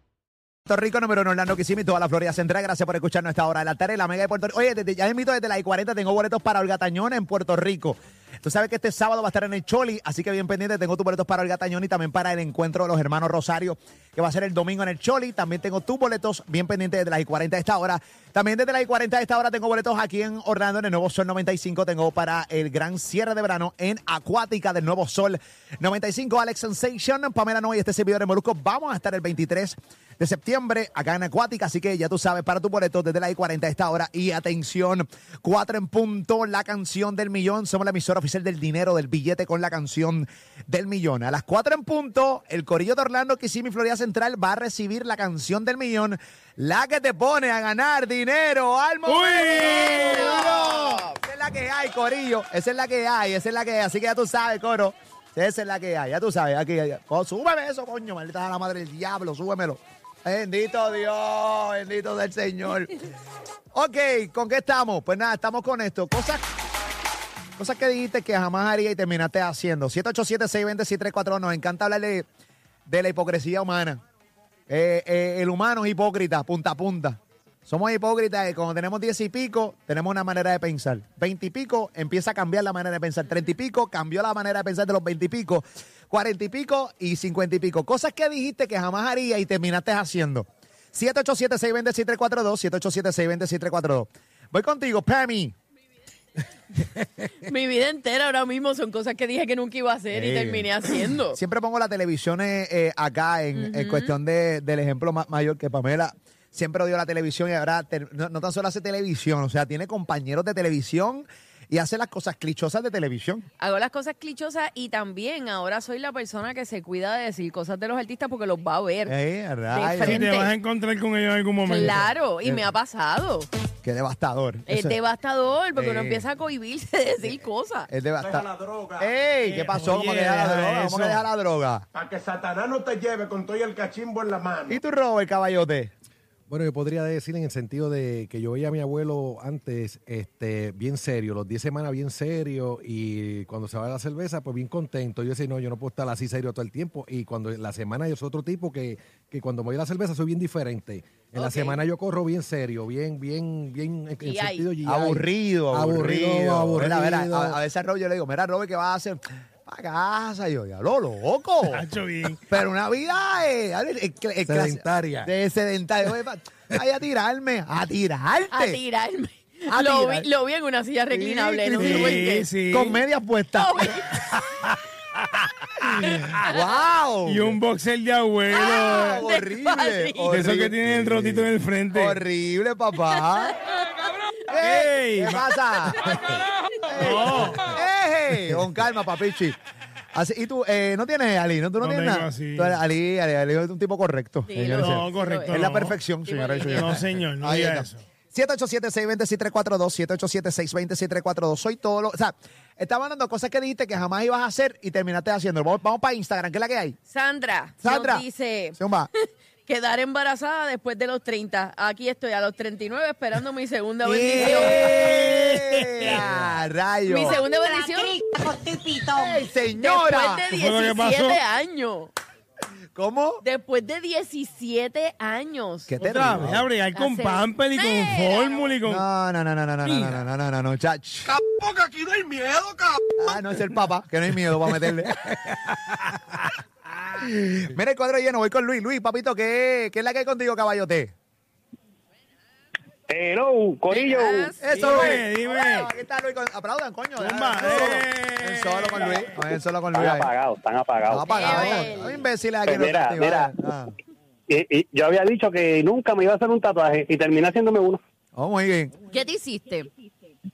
Puerto Rico, número uno, Orlando Kissimmee, toda la Florida Central. Gracias por escucharnos a esta hora de la tarde. La Mega de Puerto Rico. Oye, desde, ya invito desde la I-40, tengo boletos para Olga Tañón en Puerto Rico. Tú sabes que este sábado va a estar en el Choli, así que bien pendiente, tengo tus boletos para Olga Tañón y también para el encuentro de los hermanos Rosario, que va a ser el domingo en el Choli. También tengo tus boletos bien pendientes desde las I-40 de esta hora. También desde las I-40 de esta hora tengo boletos aquí en Orlando, en el Nuevo Sol 95. Tengo para el gran cierre de verano en Acuática del Nuevo Sol 95. Alex Sensation, Pamela Noy y este servidor de Molusco. Vamos a estar el 23 de septiembre acá en Acuática. Así que ya tú sabes, para tu boleto desde la I-40 a esta hora. Y atención, 4 en punto, la canción del millón. Somos la emisora oficial del dinero, del billete con la canción del millón. A las 4 en punto, el Corillo de Orlando, Kissimmee, Florida Central, va a recibir la canción del millón. La que te pone a ganar dinero al momento. Esa es la que hay, Corillo. Esa es la que hay, esa es la que hay. Así que ya tú sabes, coro. Esa es la que hay, ya tú sabes, aquí, allá. Oh, súbeme eso, coño, maldita sea la madre del diablo, súbemelo. Bendito Dios, bendito del Señor. Ok, ¿con qué estamos? Pues nada, estamos con esto. Cosas, cosas que dijiste que jamás haría y terminaste haciendo. 787-620-6342. Nos encanta hablar de, de la hipocresía humana. Eh, eh, el humano es hipócrita, punta a punta. Somos hipócritas y cuando tenemos 10 y pico, tenemos una manera de pensar. 20 y pico empieza a cambiar la manera de pensar. 30 y pico cambió la manera de pensar de los 20 y pico. 40 y pico y 50 y pico. Cosas que dijiste que jamás harías y terminaste haciendo. 787-620-6342. 787-620-6342. Voy contigo, Pammy. Mi vida entera ahora mismo son cosas que dije que nunca iba a hacer Sí. y terminé haciendo. Siempre pongo la televisión eh, eh, acá en, en cuestión de- del ejemplo ma- mayor que Pamela. Siempre odió la televisión y ahora te- no, no tan solo hace televisión, o sea, tiene compañeros de televisión y hace las cosas clichosas de televisión. Hago las cosas clichosas y también ahora soy la persona que se cuida de decir cosas de los artistas porque los va a ver. Eh, rayos. frente. Y te vas a encontrar con ellos en algún momento. Claro, y me ha pasado. Qué devastador. Es Eso- devastador porque uno Sí. empieza a cohibirse de decir cosas. es devastador. Deja la droga. ¡Ey! ¿Qué Eh, pasó? ¿Cómo oye, que deja la deja droga? ¿Cómo eso. que deja la droga? Para que Satanás no te lleve con todo y el cachimbo en la mano. ¿Y tú, Robert, caballote? Bueno, yo podría decir en el sentido de que yo veía a mi abuelo antes este, bien serio, los 10 semanas bien serio y cuando se va la cerveza, pues bien contento. Yo decía, no, yo no puedo estar así serio todo el tiempo. Y cuando en la semana yo soy otro tipo que, que cuando me voy a la cerveza soy bien diferente. En la Ok. semana yo corro bien serio, bien, bien, bien en, en GI. sentido GI. Aburrido, aburrido. aburrido. Mira, mira, aburrido. a, a veces a Robert yo le digo, mira, Robert, ¿qué vas a hacer? Para casa. Y yo, ya lo loco. Hacho bien. Pero una vida eh, a ver, eh, cl- eh, clase- Sedentaria. De sedentaria. Oye, pa- Ay, a tirarme, a tirarte. A tirarme. Este. A lo, tirar. Vi, lo vi en una silla reclinable. Sí, no sí, sé por qué. sí. Con medias puestas. Ah, ¡Wow! Y un boxer de abuelo. Ah, horrible, Despacito. de horrible. esos que tienen el rotito en el frente. Horrible, papá. Eh, ¡Ey! Oh. ¿Qué pasa? No. ¡Ey! Con calma, papichi. Así, y tú, eh, no tienes Ali, ¿no? Tú no, No tienes tengo nada. así. Tú eres- Ali, Ali, Ali es un tipo correcto. Sí, señores. lo- No, correcto, Es la no. perfección, señora. No, señor, no Ahí diga está. eso. 787-620-6342, 787-620-6342. Soy todo lo. O sea, estaba hablando de cosas que dijiste que jamás ibas a hacer y terminaste haciendo. Vamos, vamos para Instagram, ¿qué es la que hay? Sandra, Sandra. nos dice Zumba. quedar embarazada después de los 30. Aquí estoy a los 39 esperando mi segunda bendición. ¡Eh! ¡Ah, rayo! Mi segunda bendición ¡Ey, señora! después ¿Qué fue de lo que pasó? 17 años. ¿Cómo? Después de 17 años. ¿Qué te Otra vez a bregar con Hace- pamper y con Pero- fórmula y con... No, no, no, no, no, no, no, no, no, no, no, no, no, chach. Tampoco aquí no hay miedo, cabrón. Ah, no es el papá, que no hay miedo para meterle. Mira el cuadro lleno, voy con Luis. Luis, papito, ¿qué, qué es la que hay contigo, caballote? Hello, Corillo. Verás, Eso Dime, es. dime. Bueno, Aquí está Luis. con- Aplaudan, coño. Zumba, Ven solo. eh. Ven solo con Luis. Ven solo con Luis. Están ahí. apagados, están Están apagados. apagados. Ven. Hay imbéciles aquí. Pues mira, no están activados. Ah. Y- y yo había dicho que nunca me iba a hacer un tatuaje y terminé haciéndome uno. Oh, muy bien. ¿Qué te hiciste?